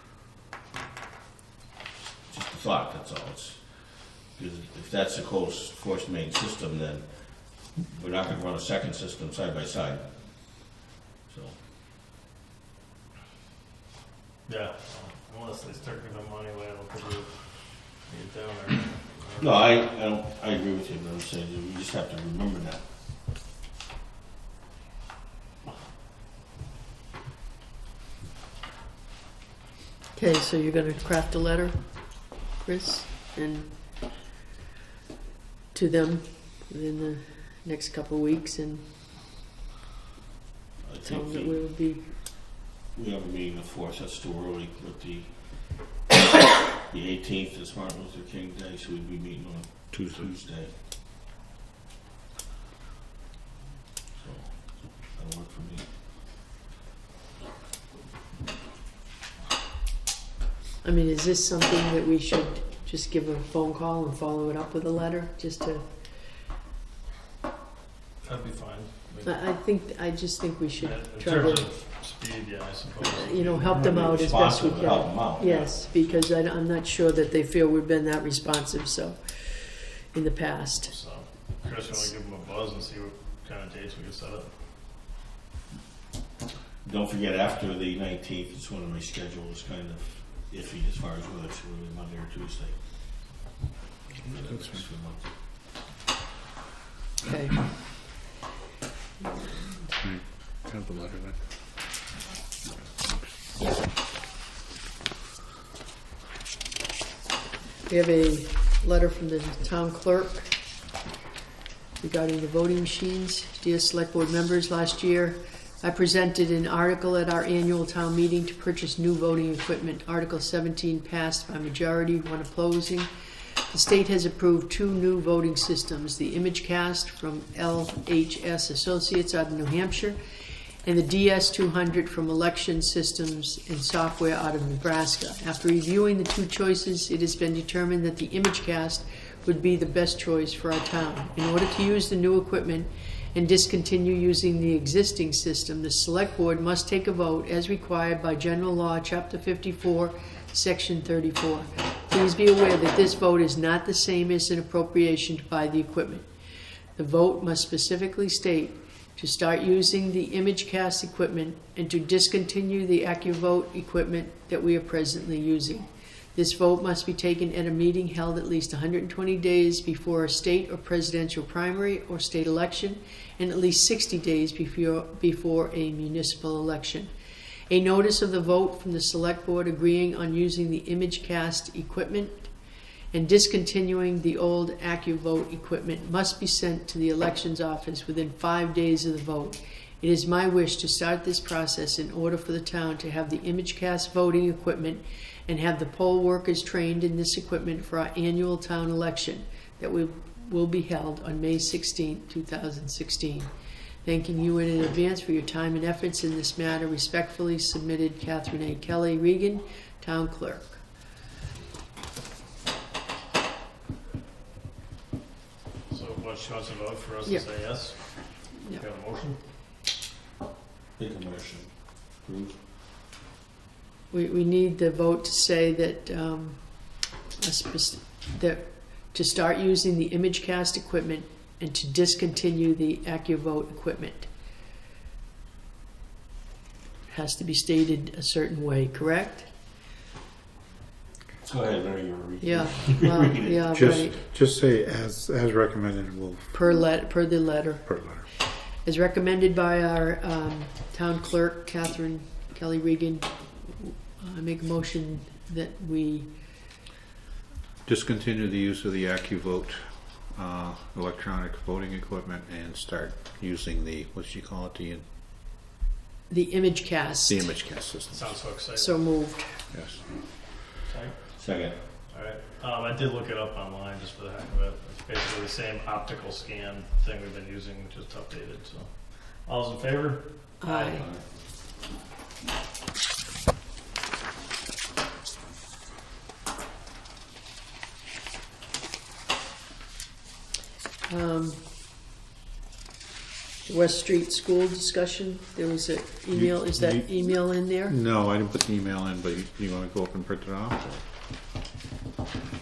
Just a thought, that's all. Because if that's the close force main system, then we're not gonna run a second system side by side. So, Yeah, unless they start giving money away, I don't think we'll get down there. no, I, I don't, I agree with you, but I'm saying, that we just have to remember that. Okay, so you're gonna craft a letter, Chris, and to them within the next couple of weeks and I tell them think that the- we will be, We have a meeting the fourth, that's too early but the, the eighteenth is Martin Luther King Day, so we'd be meeting on Tuesday. Tuesday. So, that'll work for me. I mean, is this something that we should just give a phone call and follow it up with a letter, just to, That'd be fine. I mean, I, I think, I just think we should uh, In try terms to, of speed, yeah, I suppose. you know, help them out as best we Responsible to help can. them out. Yes, because I, am not sure that they feel we've been that responsive, so, in the past. So, Chris, you wanna give them a buzz and see what kind of dates we can set up? Don't forget, after the nineteenth, it's when my schedule is kind of iffy as far as whether it's really Monday or Tuesday. That's Next few months. Okay, Have the letter then. We have a letter from the town clerk regarding the voting machines. Dear Select Board members, last year I presented an article at our annual town meeting to purchase new voting equipment. Article 17 passed by majority, one opposing. The state has approved two new voting systems, the ImageCast from LHS Associates out of New Hampshire and the DS200 from Election Systems and Software out of Nebraska. After reviewing the two choices, it has been determined that the ImageCast would be the best choice for our town. In order to use the new equipment and discontinue using the existing system, the Select Board must take a vote as required by General Law, Chapter 54, Section 34. Please be aware that this vote is not the same as an appropriation to buy the equipment. The vote must specifically state to start using the ImageCast equipment and to discontinue the AccuVote equipment that we are presently using. This vote must be taken at a meeting held at least 120 days before a state or presidential primary or state election and at least 60 days before, before a municipal election. A notice of the vote from the Select Board agreeing on using the ImageCast equipment and discontinuing the old AccuVote equipment must be sent to the elections office within five days of the vote. It is my wish to start this process in order for the town to have the ImageCast voting equipment and have the poll workers trained in this equipment for our annual town election that will, will be held on May 16, 2016. Thanking you in advance for your time and efforts in this matter. Respectfully submitted, Catherine A. Kelly Regan, Town Clerk. So what, she wants to vote for us Yeah. to say yes? Yeah. Got a motion? Make a motion. Approve. We, we need the vote to say that, um, a spec- that, to start using the ImageCast equipment and to discontinue the AccuVote equipment. Has to be stated a certain way, correct? Go ahead, Larry, you're reading. Yeah, well, yeah, Just, right, just say as, as recommended, will, per let, per the letter. per letter. As recommended by our, um, town clerk, Catherine Kelly Regan, I make a motion that we Discontinue the use of the AccuVote, uh, electronic voting equipment and start using the, what do you call it, the, The ImageCast. the ImageCast system. Sounds so exciting. So moved. Yes. Sorry? Second. Alright, um, I did look it up online just for the heck of it. It's basically the same optical scan thing we've been using, just updated, so. all All's in favor? Aye. Um, West Street School discussion, there was an email, is that email in there? No, I didn't put the email in, but you, you wanna go up and print it off?